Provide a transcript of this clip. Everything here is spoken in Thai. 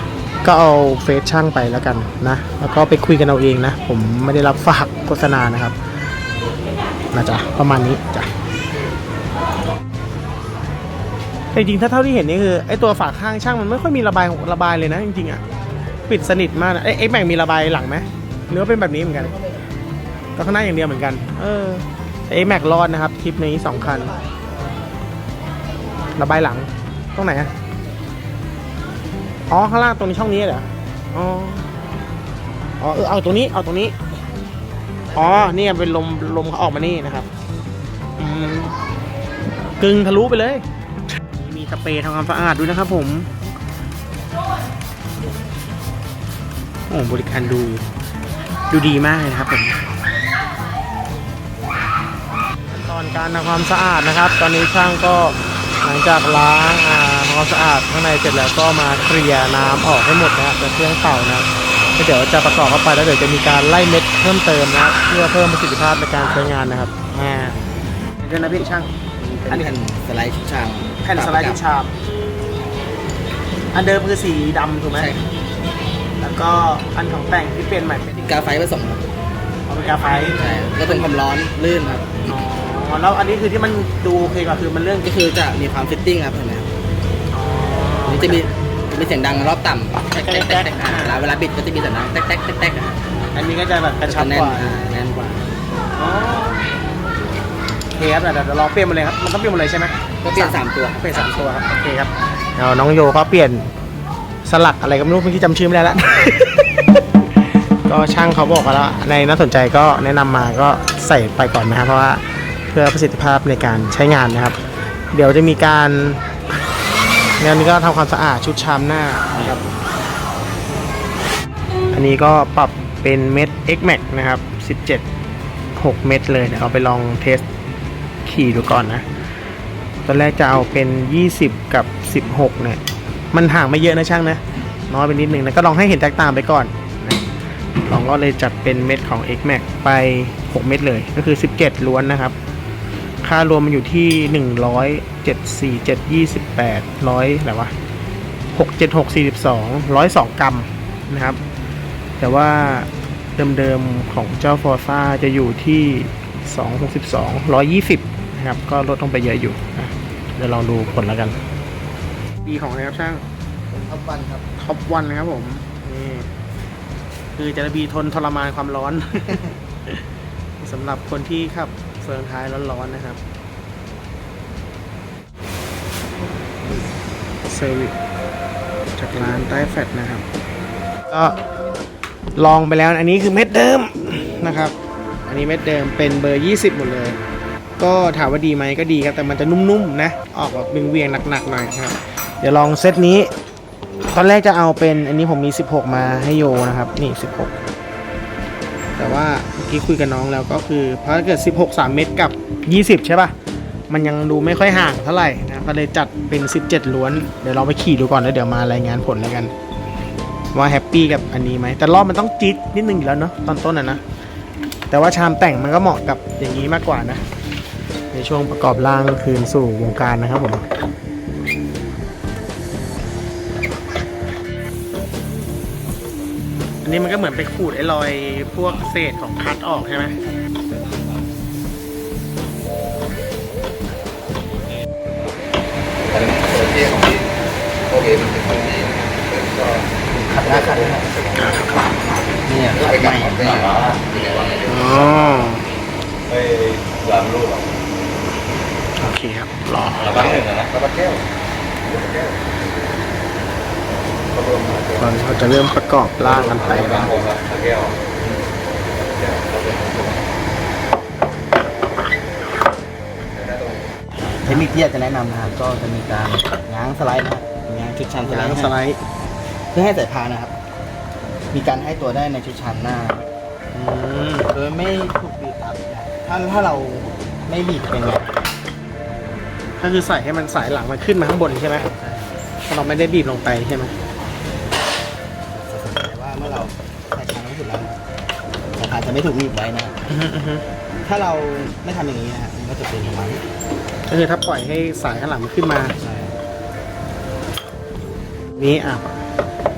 ก็เอาเฟซช่างไปแล้วกันนะ แล้วก็ไปคุยกันเอาเองนะ ผมไม่ได้รับฝากโฆษณานะครับนะจ๊ะประมาณนี้จ้ะแต่จริงๆถ้าเท่าที่เห็นนี่คือไอ้ตัวฝาข้างช่างมันไม่ค่อยมีระบายระบายเลยนะจริงๆอะปิดสนิทมากนะเอ้ไอ้แบ่งมีระบายหลังไหมหรือว่าเป็นแบบนี้เหมือนกันก็ข้างหน้าอย่างเดียวเหมือนกัน เออ ไอ้แม็กรอดนะครับทริปนี้สองคัน ระบายหลัง ตรงไหนอะอ๋อ ข้างล่างตรงนี้ช่องนี้เหรอ อ๋อ อ๋อ เออ เอาตรงนี้ เอาตรงนี้ อ๋อเนี่ยเป็นลม ลมเขาออกมานี่นะครับ อืมกึ่งทะลุไปเลย มีสเปรย์ทำความสะอาดด้วยนะครับผม โอ้บริการดู ดูดีมากเลยนะครับผม ขั้นตอนการทำความสะอาดนะครับ ตอนนี้ช่างก็หลังจากล้างอ่าทำความสะอาดข้างในเสร็จแล้วก็มาเคลียร์น้ำออกให้หมดนะครับจากเครื่องเป่านะครับแล้วเดี๋ยวจะประกอบเข้าไปแล้วเดี๋ยวจะมีการไล่เม็ดเพิ่มเติมนะครับเพื่อเพิ่มประสิทธิภาพในการใช้งานนะครับอ่าเดี๋ยวนะพี่ช่างอันนี้แผ่นสไลด์ชุดชามแผ่นสไลด์ที่ชามอันเดิมคือสีดำถูกไหมใช่แล้วก็อันของแต่งที่เปลี่ยนใหม่เป็นกาไฟผสมครับเอาเป็นกาไฟใช่ก็เป็นความร้อนลื่นครับอ๋อ แล้วอันนี้คือที่มันดูโอเคกว่าคือมันเรื่องก็คือจะมีความฟิตติ้งครับเห็นไหมครับอ๋ออันนี้จะมีจะมีเสียงดังรอบต่ำแต๊กแต๊กแต๊กแต๊กอ่าแล้วเวลาบิดก็จะมีเสียงดังแต๊กแต๊กแต๊กแต๊กอะอันนี้ก็จะแบบกระชับแน่กนว่าอ่าแน่นกว่าอ๋อโอเคครับเดี๋ยวเดี๋ยวรอเปลี่ยนหมดเลยครับมันก็เปลี่ยนหมดเลยใช่ไหมก็เปลี่ยนสามตัวเปลี่ยนสามตัวครับโอเคครับเดี๋ยวน้องโยก็เปลี่ยนสลักอะไรก็ไม่รู้เมื่อกี้จำชื่อไม่ได้แล้วก็ช่างเขาบอกมาแล้วในน่าสนใจก็แนะนำมาก็ใส่ไปก่อนนะครับเพราะว่าเพื่อประสิทธิภาพในการใช้งานนะครับ เดี๋ยวจะมีการงานนี้ก็ทำความสะอาดชุดชามหน้านะครับ อันนี้ก็ปรับเป็นเม็ด X Max นะครับ 17 6 เม็ดเลยเดี๋ยวเอาไปลองเทสขี่ดูก่อนนะ ตอนแรกจะเอาเป็น 20 กับ 16 เนี่ย มันห่างไม่เยอะนะช่างนะ น้อยไปนิดนึงนะ ก็ลองให้เห็นแตกต่างไปก่อนนะลองก็เลยจัดเป็นเม็ดของ X Max ไป 6 เม็ดเลย ก็คือ 17 ล้วนนะครับ ค่ารวมมันอยู่ที่หนึ่งร้อยเจ็ดสี่เจ็ดยี่สิบแปดร้อยอะไรวะหกเจ็ดหกสี่สิบสองร้อยสองกรัมนะครับ แต่ว่าเดิมๆของเจ้าฟอร์ซ่าจะอยู่ที่สองหกสิบสองร้อยยี่สิบนะครับ ก็ลดลงไปเยอะอยู่นะเดี๋ยวลองดูผลแล้วกัน ดีของอะไรครับช่างท็อปวันครับท็อปวันนะครับผมนี่คือจะบีทนทรมานความร้อนสำหรับคนที่ขับเฟืองท้ายร้อนๆนะครับเซอร์วิสจากร้านใต้แฟตนะครับ ก็ลองไปแล้วอันนี้คือเม็ดเดิมนะครับ อันนี้เม็ดเดิมเป็นเบอร์ 20 หมดเลย ก็ถามว่าดีไหมก็ดีครับ แต่มันจะนุ่มๆนะ ออกแบบเวียงๆหนักๆหน่อยครับ เดี๋ยวลองเซตนี้ ตอนแรกจะเอาเป็นอันนี้ผมมี 16 มาให้โยนะครับ นี่ 16 แต่ว่าเมื่อกี้คุยกับน้องแล้วก็คือเพราะถ้าเกิด 16 3 เม็ดกับ 20 ใช่ป่ะ มันยังดูไม่ค่อยห่างเท่าไหร่นะก็เลยจัดเป็น 17 ล้วน เดี๋ยวลองไปขี่ดูก่อนแล้วเดี๋ยวมารายงานผลแล้วกัน ว่าแฮปปี้กับอันนี้ไหม แต่รอบมันต้องจี๊ดนิดนึงอยู่แล้วเนาะตอนต้นอะนะ แต่ว่าชามแต่งมันก็เหมาะกับอย่างนี้มากกว่านะ ในช่วงประกอบร่างคืนสู่วงการนะครับผม อันนี้มันก็เหมือนไปขูดไอ้รอยพวกเศษของคัดออกใช่ไหมแต่โอเคของพี่โอเคมันเป็นของดีก็ขัดหน้าขัดหน้าเนี่ยไปขัดกับใหม่ของไม่หนาอยู่ในวันนี้อ๋อไปวางรูปโอเคครับรอระบังหนึ่งนะระบังแก้วแก้วก็รวมมาตอน เขาจะเริ่มประกอบร่างกันไประบัแล้งวผมอะแก้วเทคนิคที่อยากจะแนะนำนะครับก็จะมีการง้างสไลด์นะครับง้างชุดชันสไลล้างด์สไลด์ เพื่อให้สายพานนะครับ มีการให้ตัวได้ในชุดชันหน้าอืมโดยไม่ถูกบีบอัพถ้าถ้าเราไม่บีบเป็นไงก็คือใส่ให้มันสายหลังมันขึ้นมาข้างบนใช่ไหมถ้าเราไม่ได้บีบลงไปใช่ไหม จะไม่ถูกบีบไว้นะครับอือฮึอือฮึถ้าเราไม่ทำอย่างนี้นะฮะมันก็จะเป็นประมาณนี้ก็คือถ้าปล่อยให้สายข้างหลังมันขึ้นมา ใช่นี้อะ